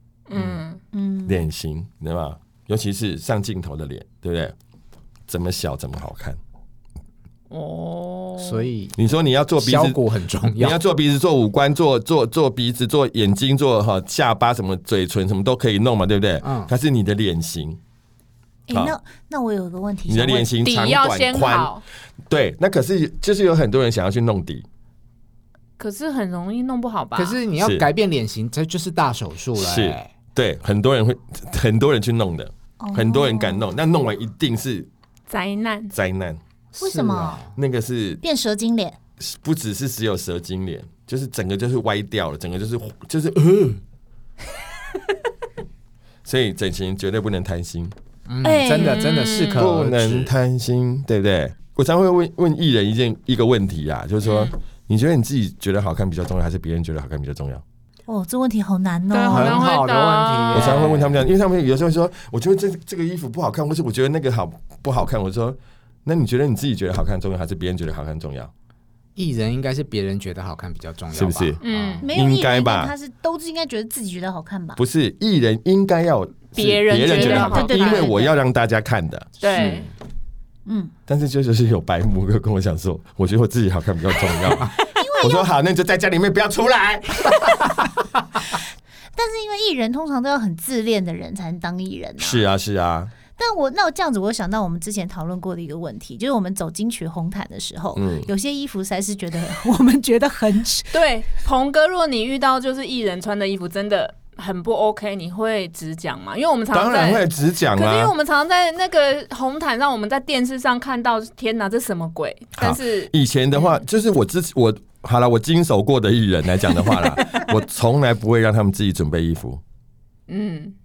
嗯，脸型，你知道吗？尤其是上镜头的脸，对不对？怎么小怎么好看。哦，所以你说你要做鼻削子，骨很重你要要。做鼻子、做五官、做做做鼻子、做眼睛、做哈下巴、什么嘴唇什么都可以弄嘛，对不对？嗯可是你的脸型，哎，好那那我有个问题你想的问，脸型底长要短先宽，好，对，那可是就是有很多人想要去弄底，可是很容易弄不好吧？可是你要是改变脸型，这就是大手术了、是哎对，很多人会， 很多人去弄的，很多人敢弄，那弄完一定是灾难，灾难。为什么是啊那个是变蛇精脸，不只是只有蛇精脸，就是整个就是歪掉了，整个就是就是呃，所以整形绝对不能贪心，嗯，哎真的真的适可不而能止。贪心，对不对？我常会问问艺人一件一个问题啊，就是说，你觉得你自己觉得好看比较重要，还是别人觉得好看比较重要？哦，这问题好难对哦。很啊好的问题耶，我常常会问他们嗯这样，因为他们有时候说，我觉得这这个衣服不好看，或是我觉得那个好不好看，我说，那你觉得你自己觉得好看重要，还是别人觉得好看重要？艺人应该是别人觉得好看比较重要吧，是不是嗯，没有应艺人该吧他是都是应该觉得自己觉得好看吧？不是艺人应该要是别人别人觉觉得得好好看看，因为我要让大家看的。对，但是就就是有白目哥跟我讲说，我觉得我自己好看比较重要。我说好，那你就在家里面不要出来。但是因为艺人通常都要很自恋的人才能当艺人、啊，是啊，是啊，但我那我这样子，我想到我们之前讨论过的一个问题，就是我们走金曲红毯的时候，嗯有些衣服实在是觉得我们觉得很 丑，对，鹏哥，如果你遇到就是艺人穿的衣服真的很不 OK，你会直讲吗？因为我们常当常在然，会只讲可是因为啊我。们常常在那个红毯上，我们在电视上看到，天哪，这什么鬼？但是以前的话，就是我之前我好了，我经手过的艺人来讲的话 啦，我从来不会让他们自己准备衣服。嗯，